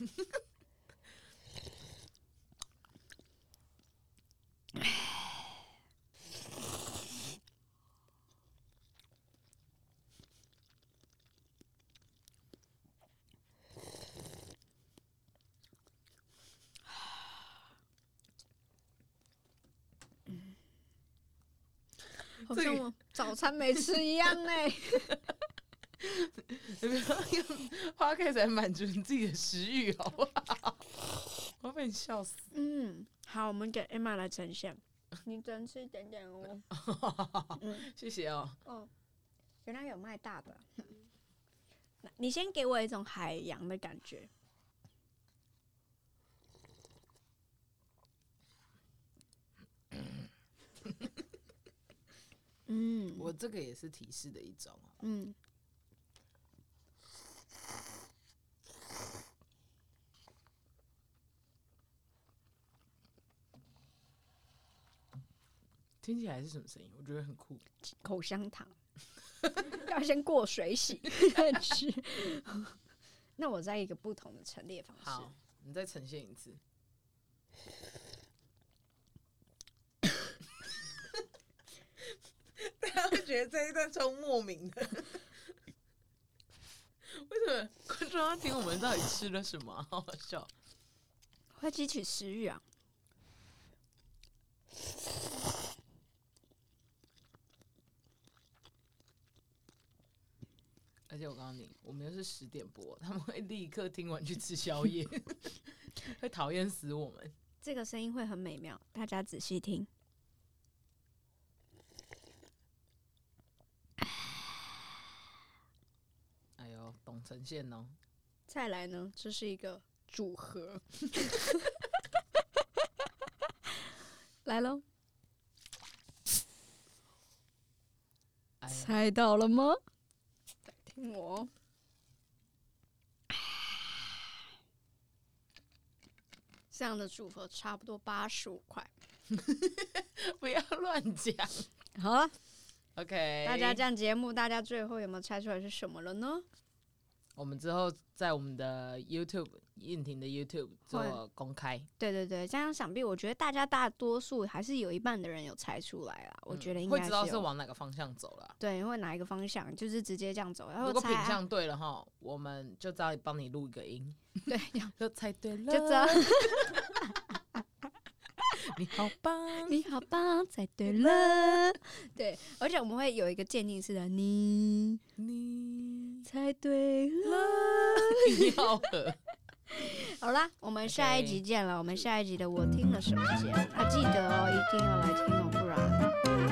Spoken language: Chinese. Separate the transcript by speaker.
Speaker 1: 好
Speaker 2: 这
Speaker 1: 像
Speaker 2: 个
Speaker 1: 我早餐没吃一样哎、
Speaker 2: 你不要用 花开才满足你自己的食欲，好不好？ 我要被你笑死。
Speaker 1: 嗯，好，我们给 Emma 来呈现。你只能吃一点点哦。嗯，
Speaker 2: 谢谢哦。
Speaker 1: 哦，原来有卖大的。那你先给我一种海洋的感觉。嗯，
Speaker 2: 我这个也是提示的一种哦。
Speaker 1: 嗯，
Speaker 2: 听起来是什么声音？我觉得很酷。
Speaker 1: 口香糖要先过水洗 再吃。那我再一个不同的陈列方式。
Speaker 2: 好，你再呈现一 次。大家会觉得这一段超莫名的。为什么观众要听我们到底吃了什么啊？好好笑。
Speaker 1: 会激起食欲啊！
Speaker 2: 而且我告诉你，我们又是十 点播，他们会立刻听完去吃宵夜，会讨厌死我们。
Speaker 1: 这个声音会很美妙，大家仔细听。
Speaker 2: 哎呦，董承宪哦，
Speaker 1: 再来呢，这是一个组合，来喽，
Speaker 2: 哎呀，
Speaker 1: 猜到了吗？来听我哦，这样的组合差不多八十五块。
Speaker 2: 不要乱讲。
Speaker 1: 好了，
Speaker 2: OK，
Speaker 1: 大家这样节目，大家最后有没有猜出来是什么了呢？
Speaker 2: 我们之后在我们的 YouTube 燕婷的 YouTube 做公开，
Speaker 1: 对对对，这样想必我觉得大家大多数还是有一半的人有猜出来啦。我觉得
Speaker 2: 嗯
Speaker 1: 应该
Speaker 2: 会知道
Speaker 1: 是
Speaker 2: 是
Speaker 1: 有
Speaker 2: 往哪个方向走了。
Speaker 1: 对，会哪一个方向，就是直接这样走，然后
Speaker 2: 如果
Speaker 1: 猜
Speaker 2: 品
Speaker 1: 啊
Speaker 2: 相对了哈，我们就知道帮你录一个音，
Speaker 1: 对，
Speaker 2: 就猜对了，
Speaker 1: 就这 样。
Speaker 2: 你好棒，
Speaker 1: 你好棒，猜对了。对，而且我们会有一个鉴定式的，你
Speaker 2: 你
Speaker 1: 猜对了。
Speaker 2: 你好狠。
Speaker 1: 好啦，我们下一
Speaker 2: OK
Speaker 1: 集见了。我们下一集的我听了什么节目啊？记得哦，一定要来听哦，不然